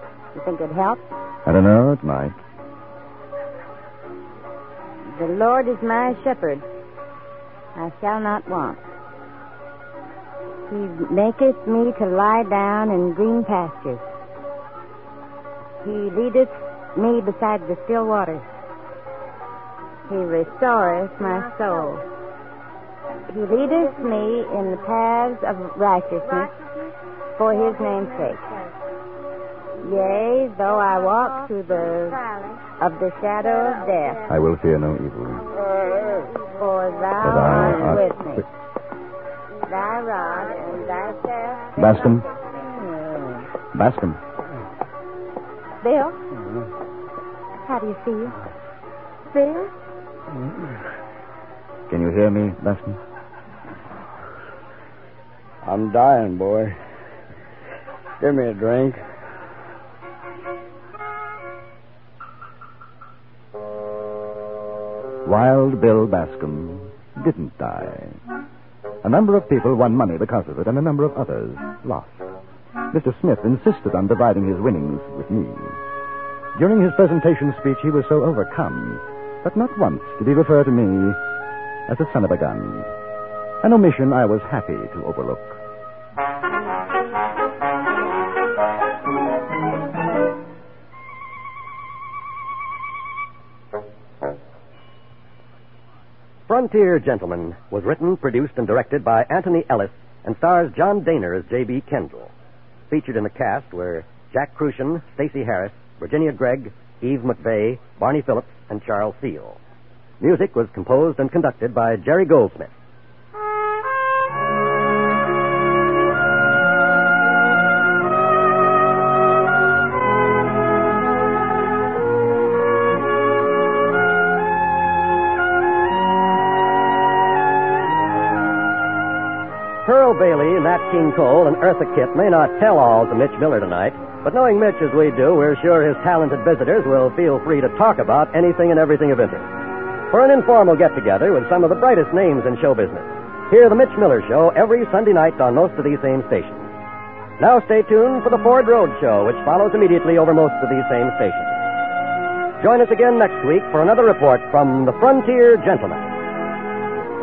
You think it helps? I don't know, it might. The Lord is my shepherd. I shall not want. He maketh me to lie down in green pastures. He leadeth me beside the still waters. He restoreth my soul. He leadeth me in the paths of righteousness for his name's sake. Yea, Oh, though I walk through the of the shadow of death, I will fear no evil. for thou For thou art art with me. with- Thy rod and thy staff. Bascom? Bascom. Bill? How do you feel? Bill? Can you hear me, Bascom? I'm dying, boy. Give me a drink. Wild Bill Bascom didn't die. A number of people won money because of it, and a number of others lost. Mr. Smith insisted on dividing his winnings with me. During his presentation speech, he was so overcome, but not once did he refer to me as a son of a gun. An omission I was happy to overlook. Frontier Gentleman was written, produced, and directed by Anthony Ellis and stars John Daner as J.B. Kendall. Featured in the cast were Jack Crucian, Stacey Harris, Virginia Gregg, Eve McVeigh, Barney Phillips, and Charles Seal. Music was composed and conducted by Jerry Goldsmith. Pearl Bailey, Nat King Cole, and Eartha Kitt may not tell all to Mitch Miller tonight, but knowing Mitch as we do, we're sure his talented visitors will feel free to talk about anything and everything of interest. For an informal get together with some of the brightest names in show business, hear The Mitch Miller Show every Sunday night on most of these same stations. Now stay tuned for the Ford Road Show, which follows immediately over most of these same stations. Join us again next week for another report from the Frontier Gentleman.